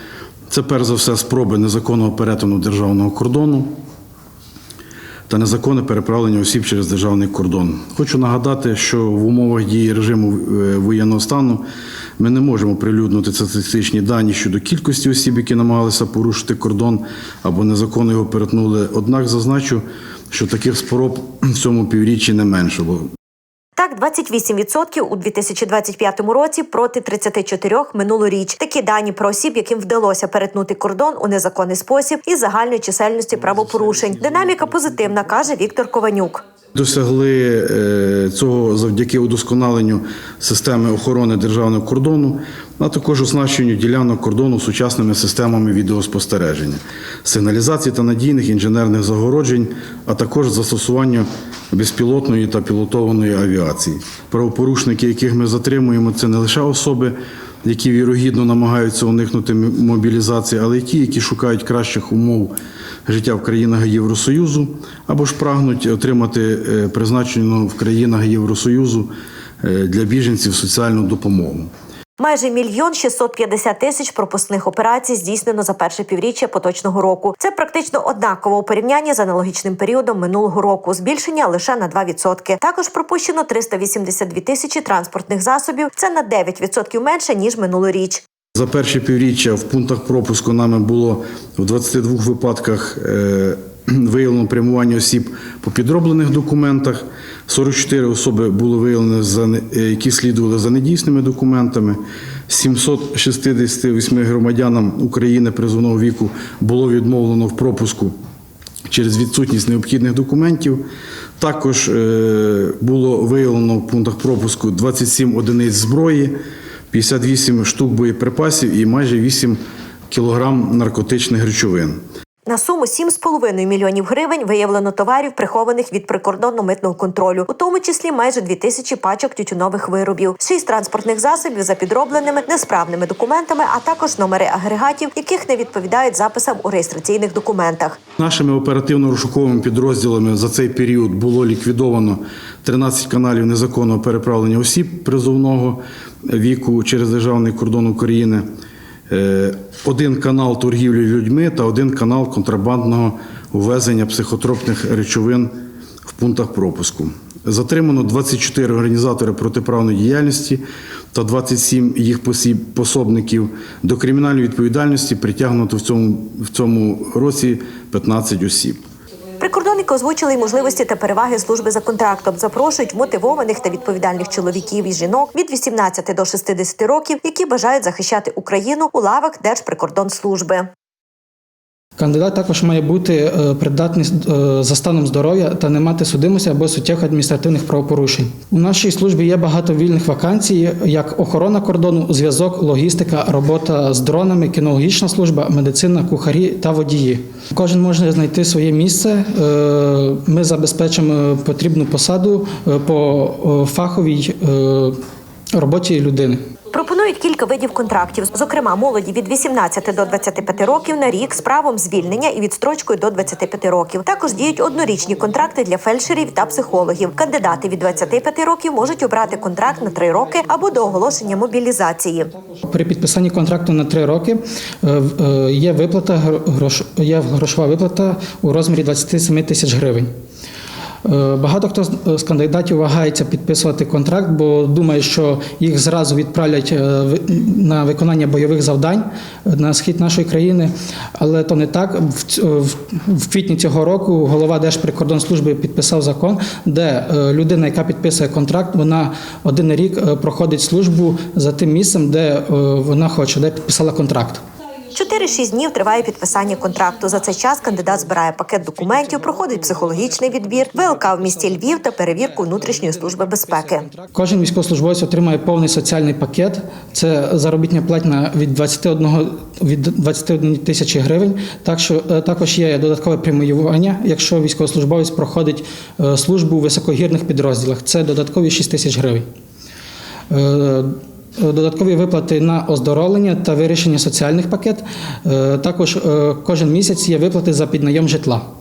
Це перш за все спроби незаконного перетину державного кордону та незаконне переправлення осіб через державний кордон. Хочу нагадати, що в умовах дії режиму е, воєнного стану ми не можемо прилюднити статистичні дані щодо кількості осіб, які намагалися порушити кордон або незаконно його перетнули. Однак зазначу, що таких спроб в цьому півріччі не меншало. Так, 28% у 2025 році проти 34 минулоріч. Такі дані про осіб, яким вдалося перетнути кордон у незаконний спосіб і загальної чисельності правопорушень. Динаміка позитивна, каже Віктор Кованюк. Досягли е, цього завдяки удосконаленню системи охорони державного кордону, а також оснащенню ділянок кордону сучасними системами відеоспостереження, сигналізації та надійних інженерних загороджень, а також застосуванню безпілотної та пілотованої авіації. Правопорушники, яких ми затримуємо, це не лише особи, які вірогідно намагаються уникнути мобілізації, але й ті, які шукають кращих умов життя в країнах Євросоюзу або ж прагнуть отримати е, призначену в країнах Євросоюзу е, для біженців соціальну допомогу. Майже мільйон 650 тисяч пропускних операцій здійснено за перше півріччя поточного року. Це практично однаково у порівнянні з аналогічним періодом минулого року. Збільшення лише на 2%. Також пропущено 382 тисячі транспортних засобів. Це на 9% менше ніж минулоріч. За перше півріччя в пунктах пропуску нами було в 22 випадках е, виявлено прямування осіб по підроблених документах. 44 особи за не- е, які слідували за недійсними документами. 768 громадянам України призовного віку було відмовлено в пропуску через відсутність необхідних документів. Також е, було виявлено в пунктах пропуску 27 одиниць зброї, 58 штук боєприпасів і майже 8 кілограм наркотичних речовин. На суму 7,5 мільйонів гривень виявлено товарів, прихованих від прикордонно-митного контролю, у тому числі майже 2 тисячі пачок тютюнових виробів, 6 транспортних засобів за підробленими несправними документами, а також номери агрегатів, яких не відповідають записам у реєстраційних документах. Нашими оперативно-розшуковими підрозділами за цей період було ліквідовано 13 каналів незаконного переправлення осіб призовного віку через державний кордон України, один канал торгівлі людьми та один канал контрабандного увезення психотропних речовин в пунктах пропуску. Затримано 24 організатори протиправної діяльності та 27 їх пособників. До кримінальної відповідальності притягнуто в цьому, в цьому році 15 осіб. Озвучили й можливості та переваги служби за контрактом. Запрошують мотивованих та відповідальних чоловіків і жінок від 18 до 60 років, які бажають захищати Україну у лавах Держприкордонслужби. Кандидат також має бути е, придатний е, за станом здоров'я та не мати судимості або суттєвих адміністративних правопорушень. У нашій службі є багато вільних вакансій, як охорона кордону, зв'язок, логістика, робота з дронами, кінологічна служба, медицина, кухарі та водії. Кожен може знайти своє місце. Е, Ми забезпечимо потрібну посаду по фаховій роботі людини. Пропонують кілька видів контрактів, зокрема молоді від 18 до 25 років на рік з правом звільнення і відстрочкою до 25 років. Також діють однорічні контракти для фельдшерів та психологів. Кандидати від 25 років можуть обрати контракт на 3 роки або до оголошення мобілізації. При підписанні контракту на три роки е, е, є виплата є грошова виплата у розмірі 27 тисяч гривень. Е, Багато хто з- з кандидатів вагається підписувати контракт, бо думає, що їх зразу відправлять е, на виконання бойових завдань на схід нашої країни. Але то не так. В квітні цього року голова Держприкордонслужби підписав закон, де е, людина, яка підписує контракт, вона один рік е, проходить службу за тим місцем, де е, вона хоче, де підписала контракт. 4-6 днів триває підписання контракту. За цей час кандидат збирає пакет документів, проходить психологічний відбір, ВЛК в місті Львів та перевірку внутрішньої служби безпеки. Кожен військовослужбовець отримає повний соціальний пакет. Це заробітня платня від 21, від 21 тисячі гривень. Так що е, також є додаткове преміювання, якщо військовослужбовець проходить е, службу у високогірних підрозділах. Це додаткові 6 тисяч гривень. Е, Додаткові виплати на оздоровлення та вирішення соціальних пакет. Е, Також е, кожен місяць є виплати за піднайом житла.